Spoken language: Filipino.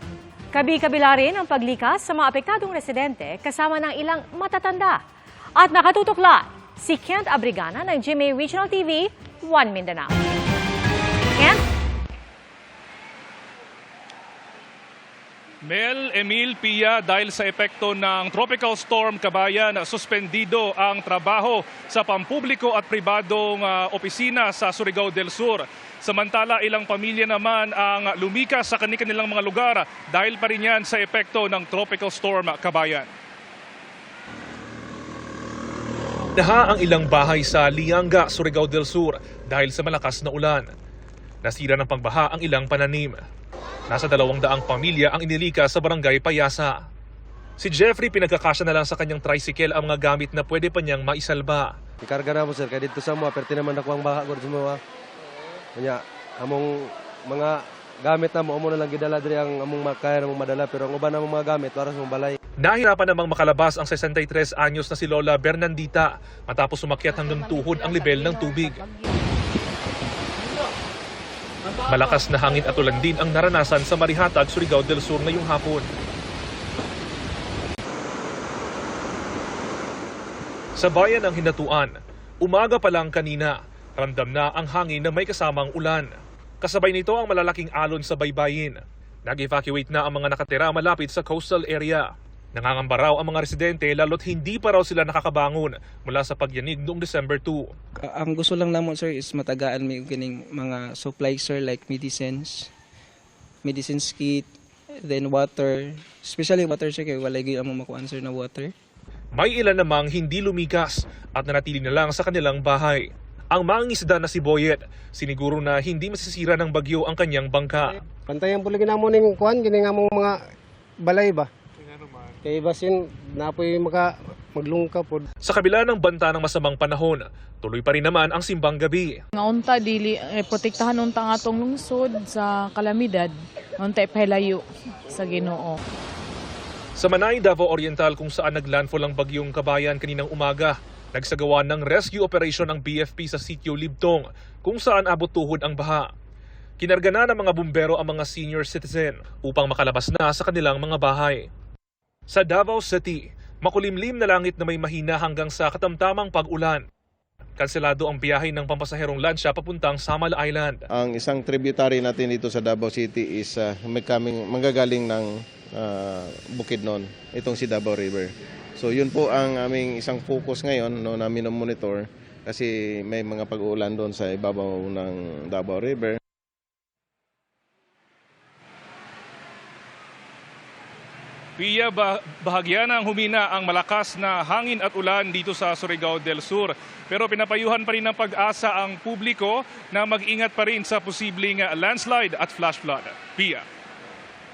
Kabi-kabila rin ang paglikas sa mga apektadong residente kasama ng ilang matatanda. At nakatutukla si Kent Abrigana ng GMA Regional TV, One Mindanao. Kent? Mel Emil Pia dahil sa epekto ng Tropical Storm Kabayan, suspendido ang trabaho sa pampubliko at pribadong ah, opisina sa Surigao del Sur. Samantala, ilang pamilya naman ang lumikas sa kanilang mga lugar dahil pa rin yan sa epekto ng Tropical Storm Kabayan. Naha ang ilang bahay sa Lianga, Surigao del Sur dahil sa malakas na ulan. Nasira ng pagbaha ang ilang pananim. Nasa dalawang daang pamilya ang inilika sa barangay Payasa. Si Jeffrey pinagkakasya na lang sa kanyang tricycle ang mga gamit na pwede pa niyang maisalba. Ikarga na mo sir, kaya dito sa mga, perti naman ako ang baka ko mga. Kanya, among mga gamit na mo, amo na lang gidala diri ang among makaya na mong madala, pero ang uban na mong mga gamit, para sa mong balay. Nahirapan namang makalabas ang 63 anyos na si Lola Bernandita matapos sumakyat hanggang tuhod ang level ng tubig. Malakas na hangin at ulan din ang naranasan sa Marihatag, Surigao del Sur ngayong hapon. Sa bayan ng Hinatuan, umaga pa lang kanina, ramdam na ang hangin na may kasamang ulan. Kasabay nito ang malalaking alon sa baybayin. Nag-evacuate na ang mga nakatira malapit sa coastal area. Nangangamba raw ang mga residente lalo't hindi pa raw sila nakakabangon mula sa pagyanig noong December 2. Ka- Ang gusto lang namo sir is matagaan mi kining mga supplies sir like medicines, medicines kit, then water, especially water sir kay walay gyud among makuan sir na water. May ilan namang hindi lumikas at nanatili na lang sa kanilang bahay. Ang mangingisda na si Boyet, siniguro na hindi masisira ng bagyo ang kanyang bangka. Pantayan po lagi namo ning kuan gini nga mga balay ba. Kay basin napoy maka maglungka pod. Sa kabila ng banta ng masamang panahon, tuloy pa rin naman ang simbang gabi. Nga unta dili eh, protektahan unta nga atong lungsod sa kalamidad. Unta ipahilayo sa Ginoo. Sa Manay, Davao Oriental kung saan naglandfall ang bagyong kabayan kaninang umaga, nagsagawa ng rescue operation ang BFP sa sitio Libtong kung saan abot tuhod ang baha. Kinarga na ng mga bumbero ang mga senior citizen upang makalabas na sa kanilang mga bahay. Sa Davao City, makulimlim na langit na may mahina hanggang sa katamtamang pag-ulan. Kanselado ang biyahe ng pampasaherong lansya papuntang Samal Island. Ang isang tributary natin dito sa Davao City is uh, may kaming manggagaling ng uh, Bukidnon, itong si Davao River. So yun po ang aming isang focus ngayon no, namin monitor kasi may mga pag-uulan doon sa ibabaw ng Davao River. Pia, ba- bahagya ang humina ang malakas na hangin at ulan dito sa Surigao del Sur. Pero pinapayuhan pa rin ng pag-asa ang publiko na mag-ingat pa rin sa posibleng landslide at flash flood. Pia.